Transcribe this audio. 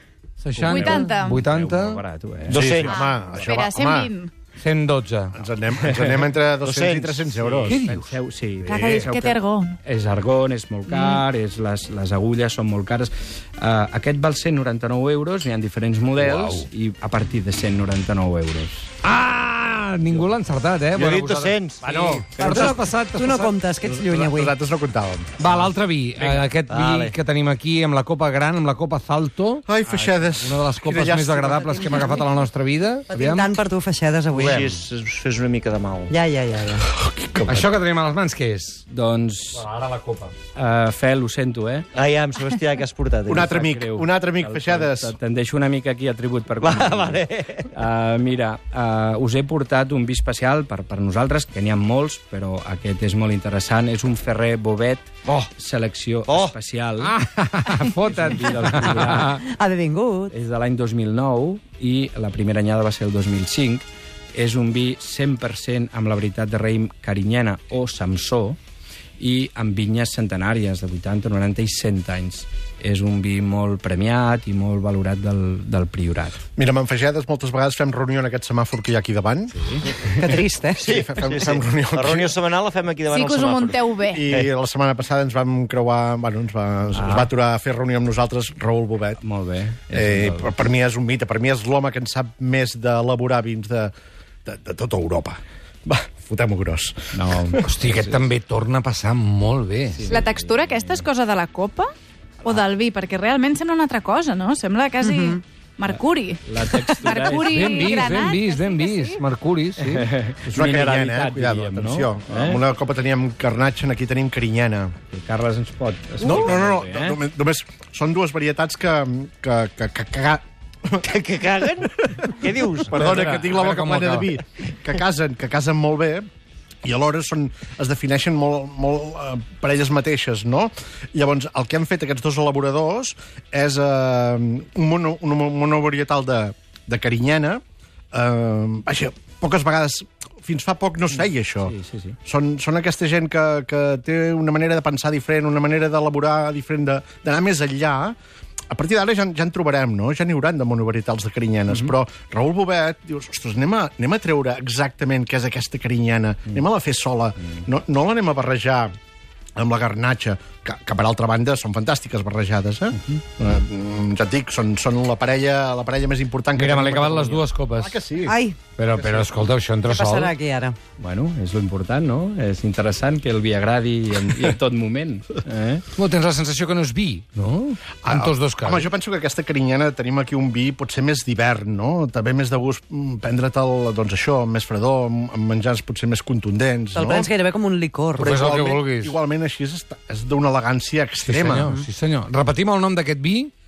60. 80. 80. Molt barat, Sí, eh? sí, 200. home, això va, Ah, Espera, home, 120. 112. ens en anem, ens en anem entre 200 i 300 euros. Què dius? Penseu, sí, Clar que dius penseu que té argon. És argon, és molt car, Mm. és les, les agulles són molt cares. Uh, aquest val 199 euros, hi ha diferents models, Uau. i a partir de 199 euros. Ah! Ningú l'ha encertat, eh? Jo he dit vosaltres- 200. Va, no. Sí. Però t'has passat, t'has Tu no passat. comptes, que ets lluny avui. Nosaltres no comptàvem. Va, l'altre vi. eh, Aquest vi Vale. que tenim aquí amb la copa gran, amb la copa Zalto. Ai, feixades. Una de les copes més agradables que hem agafat a la nostra vida. Patim tant per tu, Feixedes, avui. Així es, es fes una mica de mal. Ja, ja, ja. ja. Això que tenim a les mans, què és? Doncs, Ara la copa. uh, Fel, ho sento, eh? Ai, am, Ah, Sebastià, que has portat? eh? Un altre amic, greu. un altre amic, feixades. Te'n deixo una mica aquí a tribut per... Va, vale. Uh, mira, uh, Eh, us he portat preparat un vi especial per, per nosaltres, que n'hi ha molts, però aquest és molt interessant. És un Ferrer Bovet, Oh. selecció Oh. especial. Ah, fota't. És un vi del Priorat. Ha devingut. És de l'any 2009 i la primera anyada va ser el 2005. És un vi 100% amb la veritat de raïm carinyena o samsó i amb vinyes centenàries de 80, 90 i 100 anys. És un vi molt premiat i molt valorat del, del priorat. Mira, Manfagades moltes vegades fem reunió en aquest semàfor que hi ha aquí davant. Sí, Que trist, eh? sí, fem, fem, fem reunió La aquí. reunió setmanal la fem aquí davant Sí que el us ho semàfor. munteu bé. I la setmana passada ens vam creuar... Bueno, ens va, ah. es va aturar a fer reunió amb nosaltres Raül Bobet. Molt bé. Eh, per, per mi és un mite, per mi és l'home que en sap més d'elaborar vins de, de, de tota Europa. Va, fotem-ho gros. No, Hosti, aquest també torna a passar molt bé. Sí. La textura aquesta és cosa de la copa o del vi? Perquè realment sembla una altra cosa, no? Sembla quasi mercuri. la textura Mercuri Ben vist, granat. ben vist, que sí ben que vist. Mercuri, sí. és És una carinyana, eh? mineralitat, Cuidado, diríem, atenció. Ah, No? Eh? Amb una copa teníem carnatge, aquí tenim carinyana. El Carles ens pot... es No, pot no, no, no, molt bé, no eh? només, només són dues varietats que... que, que, que, que Que, que caguen? Què dius? Perdona, que tinc la a veure boca com plena de acaba. vi. Que casen, que casen molt bé, i alhora són, es defineixen molt, molt eh, per elles mateixes, no? Llavors, el que han fet aquests dos elaboradors és eh, un mono, una mo- monovarietal de, de carinyana. Eh, vaja, poques vegades, fins fa poc no es feia això. Sí, sí, sí. Són, són aquesta gent que, que té una manera de pensar diferent, una manera d'elaborar diferent, de- d'anar més enllà. A partir d'ara ja, en- ja en trobarem, no? Ja n'hi hauran de monoveritals de carinyanes, Mhm. mm -hmm. però Raül Bobet, dius, ostres, anem a, anem a treure exactament què és aquesta carinyana, Mhm. mm. anem a la fer sola, mm. no, no l'anem a barrejar amb la garnatxa, que, que per altra banda són fantàstiques barrejades, eh? Mhm. Mm -hmm. Ja et dic, són, són la parella la parella més important que Mira, me tenim l'he a acabat les Catalunya. dues copes. Clar Ah, que sí. Ai, Però, però, escolta, això què entra sol. passarà aquí ara? Bueno, és lo important, no? És interessant que el vi agradi en, i en tot moment. Eh? No, tens la sensació que no és vi, no? Ah, en tots dos casos. Home, jo penso que aquesta carinyana tenim aquí un vi potser més d'hivern, no? També més de gust mm, prendre-te'l, doncs això, amb més fredor, amb- amb menjars potser més contundents, Te'l no? prens gairebé com un licor. Però- Fes el que igualment- vulguis. Igualment així és, és d'una elegància Sí, extrema. senyor, sí, senyor. Repetim el nom d'aquest vi.